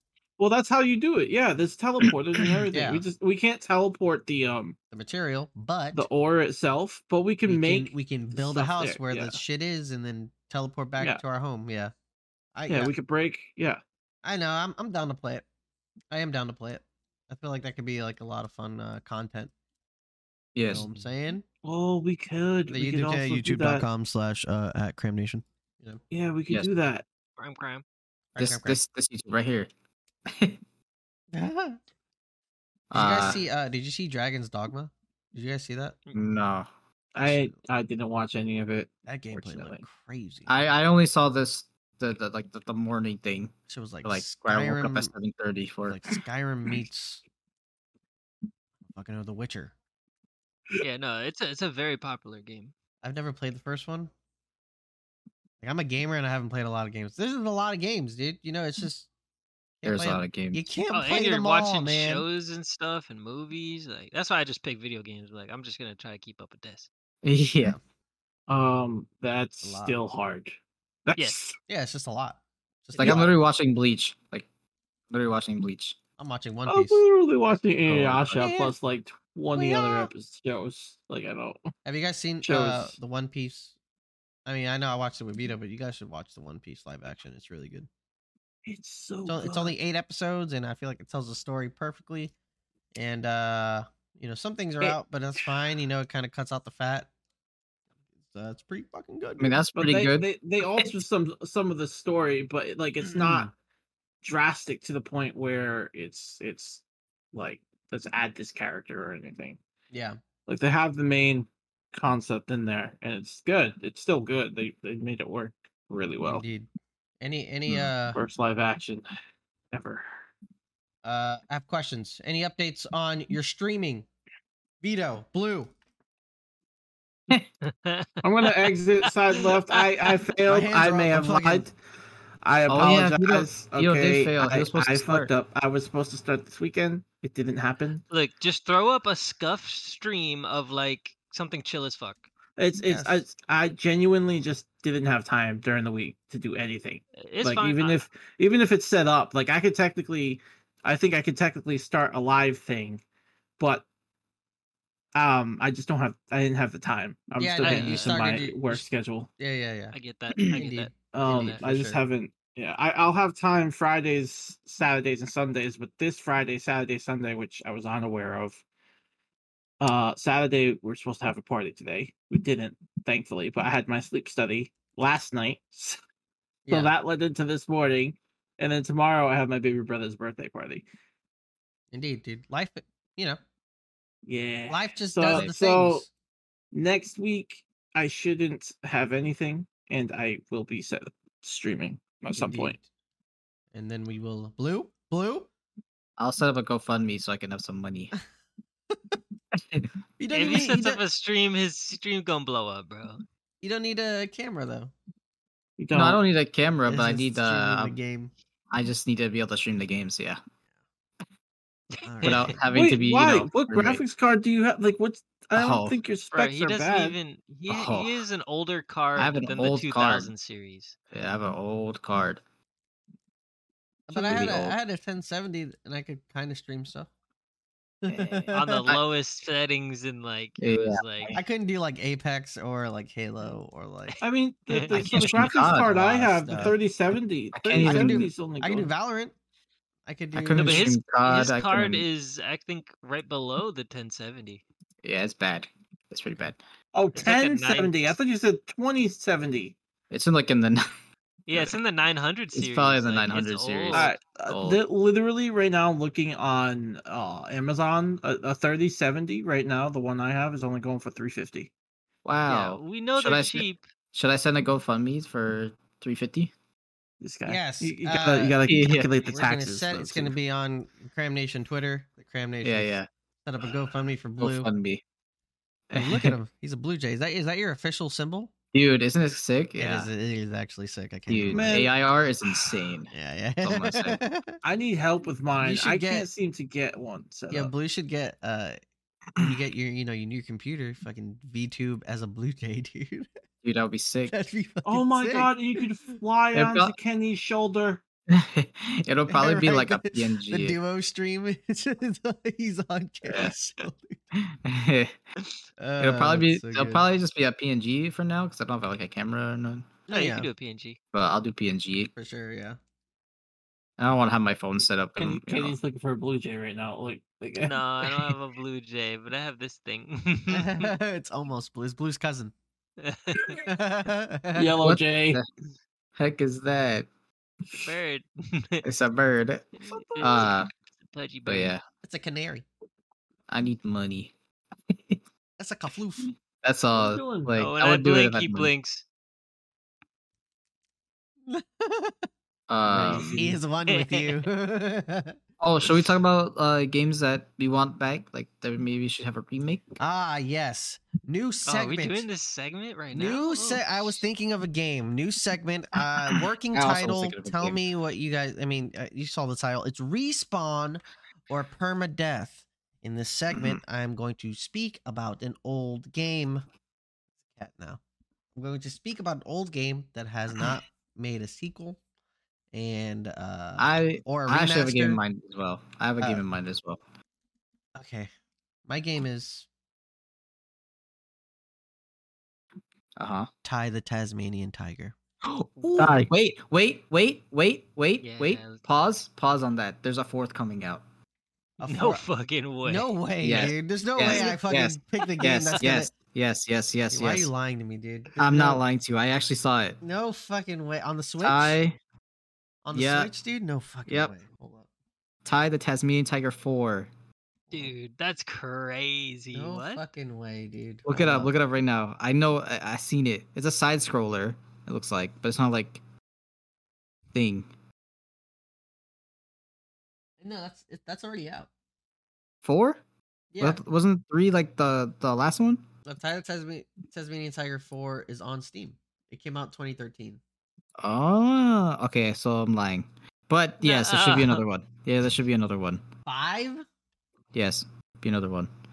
Well, that's how you do it. Yeah, there's teleporters and everything. Yeah. We just we can't teleport the um The material, but the ore itself, but we we can make we can build a stuff house there, where yeah. the shit is, and then teleport back Yeah. to our home. Yeah. I yeah, yeah, we could break. Yeah. I know. I'm I'm down to play it. I am down to play it. I feel like that could be like a lot of fun uh, content. You know Yes. what I'm saying? Oh, we The could. we could YouTube also channel, do that. youtube.com slash uh, at Cram Nation. Yeah. Yeah, we could Yes. do that. Crime, crime. This Cram, Cram. this this YouTube right here. Did you Uh, guys see? Uh, did you see Dragon's Dogma? Did you guys see that? no, I I didn't watch any of it. That gameplay looked Unfortunately. crazy. I I only saw this the, the like the, the morning thing It was like like where I woke up at Skyrim, seven thirty for. like Skyrim meets fucking know The Witcher. Yeah, no, it's a it's a very popular game. I've never played the first one. Like I'm a gamer and I haven't played a lot of games. There's a lot of games, dude. You know, it's just can't Mm. There's play a 'em- lot of games. You can't Oh, play and you're them watching all, man. shows and stuff and movies. Like that's why I just pick video games. Like I'm just gonna try to keep up with this. Yeah. Um, that's A lot. still hard. That's Yes. Yeah, it's just a lot. Just Like a I'm lot. literally watching Bleach. Like literally watching Bleach. I'm watching One I'm Piece. literally Oh, watching Oh, Inuyasha yeah. plus like twenty other yeah. episodes. shows. Like I don't. Have you guys seen uh, shows. the One Piece? I mean, I know I watched it with Vito, but you guys should watch the One Piece live action. It's really good. It's so. It's, on- it's only eight episodes, and I feel like it tells the story perfectly. And uh, you know, some things are It- out, but that's fine. You know, it kind of cuts out the fat. Uh, it's pretty fucking good. I mean that's But pretty they, good. They they alter some some of the story, but like Mm. it's not drastic to the point where it's it's like let's add this character or anything. yeah, Like they have the main concept in there, and it's good. It's still good. They they made it work really well. indeed. Any any Hmm. uh, First live action ever. uh, I have questions. Any updates on your streaming? Vito, Blue, I'm gonna exit side left. I I failed. hands I are may up, I'm have fucking- lied. I Oh, yeah, Vito- apologize. Vito did okay, fail. He I, was supposed to I start. fucked up. I was supposed to start this weekend. It didn't happen. Look, just throw up a scuff stream of like something chill as fuck. It's it's Yes. I, I genuinely just didn't have time during the week to do anything. It's like fine. even I- if even if it's set up, like I could technically, I think I could technically start a live thing, but um, I just don't have. I didn't have the time. I'm Yeah, still no, getting you used to my started your- work you s- schedule. yeah, yeah, yeah. I get that. I get Indeed. that. Um, yeah, I for just sure. haven't. Yeah, I, I'll have time Fridays, Saturdays, and Sundays, but this Friday, Saturday, Sunday, which I was unaware of. Uh, Saturday we're supposed to have a party today. We didn't, thankfully, but I had my sleep study last night, so yeah. that led into this morning, and then tomorrow I have my baby brother's birthday party. Indeed, dude. Life, you know, Yeah. life just So- does the so- things. Next week I shouldn't have anything, and I will be set streaming at some point. Indeed. And then we will blue, blue. I'll set up a GoFundMe so I can have some money. You don't even If he need, you sets up don't, a stream, his stream gonna blow up, bro. you don't need a camera though. You No, I don't need a camera, It's but I just need streaming uh, the game. I just need to be able to stream the games. Yeah, All without right. having to be. why? You know, what roommate. graphics card do you have? Like, what's? I don't Oh. think your Bro, specs he are doesn't bad. even. He, Oh. he is an older card have an than old the 2000 card. series. Yeah, I have an old card. but I Should had be a, old. I had a 1070 and I could kind of stream stuff. Eh, on the I- lowest settings and like it Yeah, was like I couldn't do like Apex or like Halo or like I mean, the, the, I so can't the stream graphics COD card I and all that have, the stuff. 3070, I can't even- I can 3070 is only I could do good. Valorant. I could do I couldn't but stream his- COD. his I card couldn't- is I think right below the 1070. Yeah, it's bad. It's pretty bad. Oh, It's like a 1070. I nine- thought you said 2070. It's in like in the Yeah, it's in the 900 It's series. probably the like, 900 series. old. All Alright, right. uh, Oh. the, literally right now, I'm looking on uh, Amazon, a, a 3070 right now, the one I have is only going for 350. Yeah, wow. we know Should they're I s- cheap. Should I send a GoFundMe for three fifty? This guy. Yes, You, you gotta uh, you gotta yeah. calculate the We're gonna taxes. set, though, it's going to too. be on Cram Nation Twitter. The Cram Nation Yeah, yeah. set up a GoFundMe for Blue. GoFundMe. Oh, look at him. He's a Blue Jay. Is that is that your official symbol? Dude, isn't it sick? Yeah. Yeah. It is, it is actually sick. I can't. Dude, believe Man. it. AIR is insane. Yeah, That's all I'm gonna yeah. I need help with mine. should I get- can't seem to get one. So yeah, Blue should get uh you get your you know your new computer fucking VTube as a Blue Jay, dude. Dude, that would be sick. That'd be fucking Oh my sick. god, you could fly They've onto got- Kenny's shoulder. It'll probably be Right, like a the- The PNG. duo stream is he's on camera. it'll Uh, Oh, probably be it'll probably just be a PNG for now because I don't have like a camera or none. No, you yeah, can do a PNG. But I'll do PNG. for sure, yeah. I don't want to have my phone set up. And, Kenny, you know, Kenny's looking for a blue jay right now. Like, like No, I don't have a blue jay, but I have this thing. it's almost blue. It's Blue's cousin. yeah. yellow What jay. the- heck is that? bird. It's a bird. It's Uh, a pudgy But bird. yeah, It's a canary. I need money. That's like a floof. That's all. doing? Like oh, when I I, would do it. blink, If I he had money. blinks. Um, he is one with you. Oh, should we talk about uh, games that we want back? Like that maybe should have a remake. ah, yes. New Oh, are we doing segment. this segment right now? New Oh, se- I was sh- thinking of a game. New segment. Uh, working I also was title. thinking of a Tell game. me what you guys. I mean, uh, you saw the title. It's respawn or permadeath. In this segment, I'm going to speak about an old game. Cat now. I'm going to speak about an old game that has not made a sequel, and uh, I or a I actually have a game in remaster. mind as well. I have a game Uh, in mind as well. Okay. My game is Uh Tie the Tasmanian Tiger. huh. Die. Wait, wait, wait, wait, wait, wait. Yeah. Pause, pause on that. There's a fourth coming out. A no four- fucking way. No way, Yes. dude. There's no Yes. way I fucking Yes. picked the game Yes, that's yes, yes, yes, gonna yes, Why are yes. you lying to me, dude? There's I'm not no- lying to you. I actually saw it. No fucking way. On the Switch? Tie, On the yeah. Switch, dude? No fucking Yep. way. Hold up. tie the Tasmanian Tiger four. dude, that's crazy. No what? fucking way, dude. Look it Hold up. Look it up right now. I know. I, I seen it. It's a side scroller. It looks like, but it's not like thing. No, that's it, that's already out. Four? Yeah. Wa- Wasn't three like the the last one? The Tie the Tasman- Tasmanian Tiger 4 is on Steam. It came out 2013. Oh, okay. So I'm lying. But yes, there should be another one. Yeah, there should be another one. Five? Yes, be another one.